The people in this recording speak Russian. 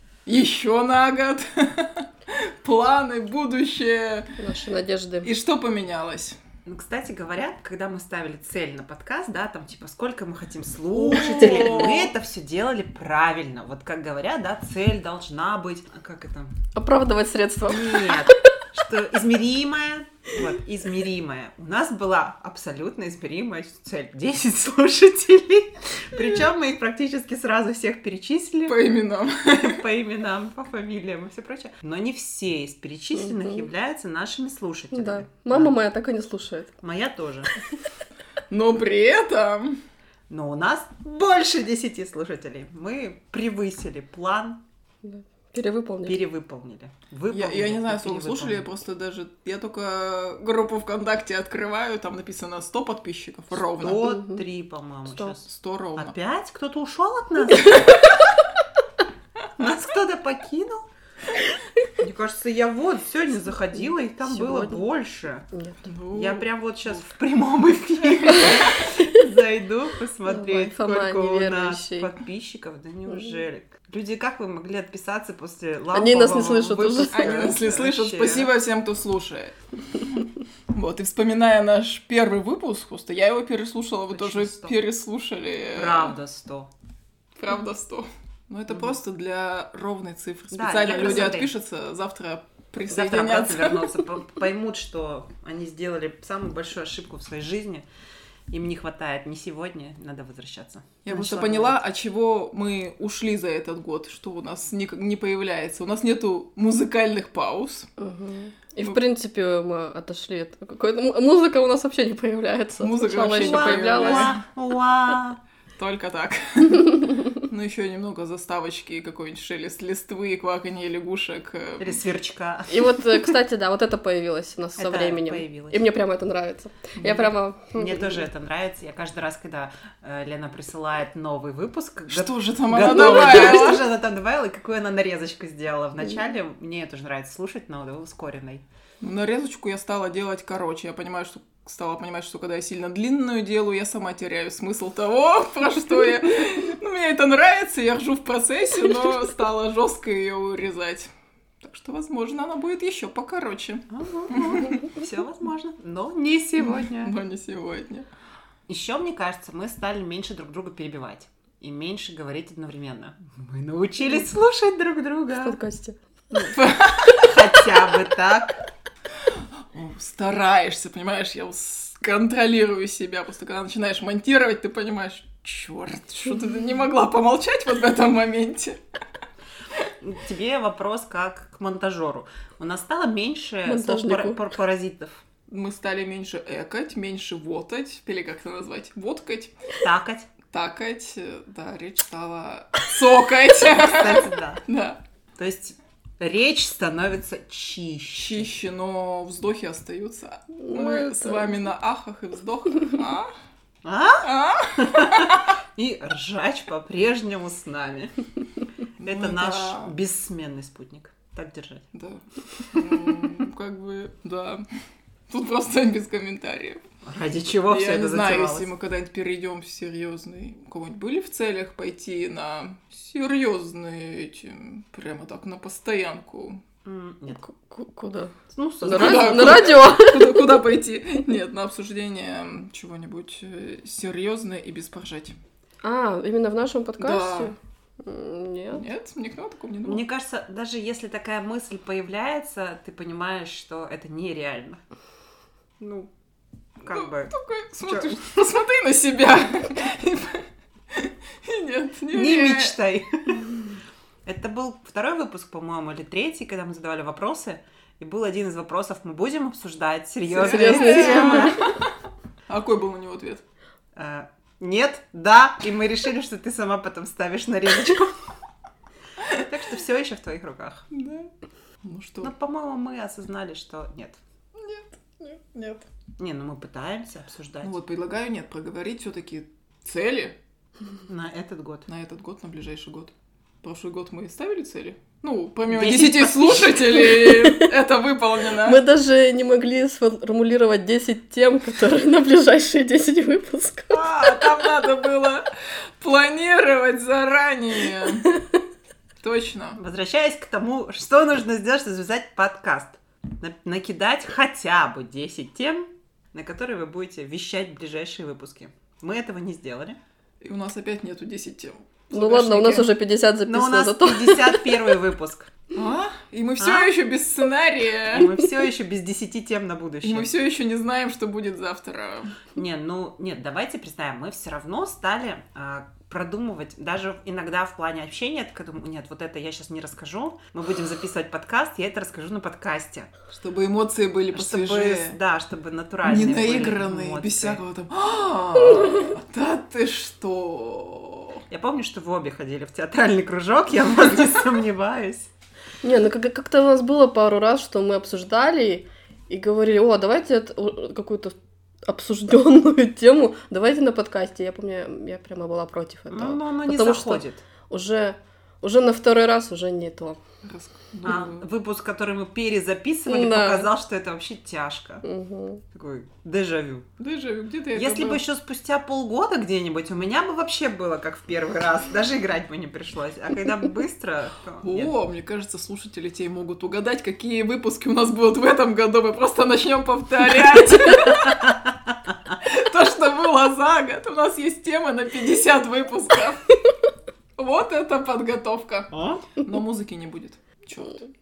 еще на год? Планы, будущее. Наши надежды. И что поменялось? Ну, кстати говоря, когда мы ставили цель на подкаст, да, там типа сколько мы хотим слушателей, мы это все делали правильно. Вот как говорят, да, цель должна быть, а как это? Оправдывать средства. Нет, что измеримая, вот, измеримая. У нас была абсолютно измеримая цель. 10 слушателей. Причем мы их практически сразу всех перечислили По именам. по именам, по фамилиям и все прочее. Но не все из перечисленных Мгм. являются нашими слушателями. Да. Мама моя так и не слушает. Моя тоже. Но при этом Но у нас больше 10 слушателей. Мы превысили план, Перевыполнили. перевыполнили. я, я не знаю, если вы слушали, я слушали. просто даже... Я только группу ВКонтакте открываю, там написано 100 подписчиков. Ровно. 103, по-моему, Сто. сейчас. 100 ровно. Опять кто-то ушел от нас? Нас кто-то покинул? Мне кажется, я вот сегодня заходила, и там было Сегодня. больше. Нет. Ну, Я прям вот сейчас в прямом эфире зайду посмотреть, Давай, Фома сколько у нас неверующий. подписчиков. Да неужели? Люди, как вы могли отписаться после лампового Они нас не слышат уже. выпуска? Они, если слышат, Вообще. спасибо всем, кто слушает. Вот, и вспоминая наш первый выпуск, просто я его переслушала, вы Точно тоже 100. переслушали. Правда, сто. Правда, 100. Ну, это просто для ровной цифры. Да, Специально для люди красоты. отпишутся, завтра Завтра обратно присоединятся. вернутся, по- поймут, что они сделали самую большую ошибку в своей жизни. Им не хватает не сегодня, надо возвращаться. Я просто Начала поняла, от чего мы ушли за этот год, что у нас не, не появляется. У нас нету музыкальных пауз. Мгм. И Ну. в принципе мы отошли от какой-то м- музыка у нас вообще не появляется. Музыка Сначала вообще ещё не появлялась. Уа, уа. Только так. Ну, еще немного заставочки, и какой-нибудь шелест листвы, кваканье лягушек. э, Или сверчка. И вот, э, кстати, да, вот это появилось у нас со Это временем. появилось. И мне прямо это нравится. Я прямо... Мне тоже это нравится. Я каждый раз, когда э, Лена присылает новый выпуск, Что го- же там она готовый, добавила? да, что же она там добавила и какую она нарезочку сделала в начале. Мне тоже нравится слушать, но да, ускоренной. Нарезочку я стала делать короче. Я понимаю, что стала понимать, что когда я сильно длинную делаю, я сама теряю смысл того, про что я. Ну, мне это нравится, я ржу в процессе, но стала жестко ее урезать. Так что, возможно, она будет еще покороче. Все возможно, но не сегодня. Но не сегодня. Еще, мне кажется, мы стали меньше друг друга перебивать и меньше говорить одновременно. Мы научились слушать друг В друга. подкасте. Хотя бы так. Ну, Стараешься, понимаешь, я с- контролирую себя. Просто когда начинаешь монтировать, ты понимаешь, черт, что ты не могла помолчать вот в этом моменте. Тебе вопрос как к монтажеру. У нас стало меньше слов Монтажнику. пар- пар- паразитов. Мы стали меньше экать, меньше вотать, или как это назвать, водкать, Такать. такать, э, да, речь стала сокать, Кстати, да. да, То есть речь становится чище. чище, но вздохи остаются. Ну, Мы это- с вами на ахах и вздохах, а? А? А? И ржач по-прежнему с нами. Это Ну наш да. бессменный спутник. Так держать. Да. М, Как бы, да. Тут просто без комментариев. Ради чего все Я не это знаю, затевалось? если мы когда-нибудь перейдем в серьезный. У кого-нибудь были в целях пойти на серьезные эти, прямо так, на постоянку? М, Нет. Ку- ку- Куда? Ну, На создать- Да, радио? на куда? радио? Куда, куда пойти? Нет, на обсуждение чего-нибудь э, серьезное и без поржать. А, именно в нашем подкасте? М, Нет. Нет, никто о таком не думал. Мне кажется, даже если такая мысль появляется, ты понимаешь, что это нереально. Ну, как бы. Такой, смотришь, посмотри на себя. И Нет, не, Не мечтай. Это был второй выпуск, по-моему, или третий, когда мы задавали вопросы. И был один из вопросов, мы будем обсуждать серьезные Серьезные темы. А какой был у него ответ? Э, Нет, да, и мы решили, что ты сама потом ставишь нарезочку. Так что все еще в твоих руках. Да. Ну что? Но, по-моему, мы осознали, что нет. Нет. Не, ну мы пытаемся обсуждать Ну вот, предлагаю, нет, проговорить все-таки цели. на этот год. на этот год, на ближайший год. Прошлый год мы ставили цели? Ну, помимо 10, Десять слушателей, это выполнено. Мы даже не могли сформулировать 10 тем, которые на ближайшие 10 выпусков. А, там надо было планировать заранее. Точно. Возвращаясь к тому, что нужно сделать, чтобы связать подкаст. На- накидать хотя бы 10 тем, на которые вы будете вещать в ближайшие выпуски. Мы этого не сделали. И у нас опять нету 10 тем. в Ну ладно, у нас загашнике. уже 50 Но у записано, нас зато 51 выпуск. А? И мы все А? еще без И сценария. мы все еще без 10 тем на И мы будущее. все еще не знаем, что будет завтра. Не, ну нет, давайте признаем, мы все равно стали а, продумывать, даже иногда в плане общения, к этому, нет, вот это я сейчас не расскажу, мы будем записывать подкаст, я это расскажу на подкасте. Чтобы эмоции были Чтобы, посвежее. да, чтобы натуральные Не были наигранные, эмоции. без всякого там. «А, Да ты что? Я помню, что вы обе ходили в театральный кружок, я в вас не сомневаюсь. Не, ну как- как-то у нас было пару раз, что мы обсуждали и говорили, о, давайте это, о, какую-то обсужденную тему, давайте на подкасте. Я помню, я прямо была против этого. Ну, но оно не Потому что- заходит. Уже, уже на второй раз уже не то. Рас- А Ну, выпуск, который мы перезаписывали, Да. показал, что это вообще тяжко. Мгм. Такой дежавю. Дежавю, где ты это Если был? бы еще спустя полгода где-нибудь, у меня бы вообще было как в первый раз. Даже играть бы не пришлось. А когда быстро, то нет. О, мне кажется, слушатели тебе могут угадать, какие выпуски у нас будут в этом году. Мы просто начнем повторять то, что было за год. У нас есть тема на 50 выпусков. Вот это подготовка. А? Но музыки не будет. Черт.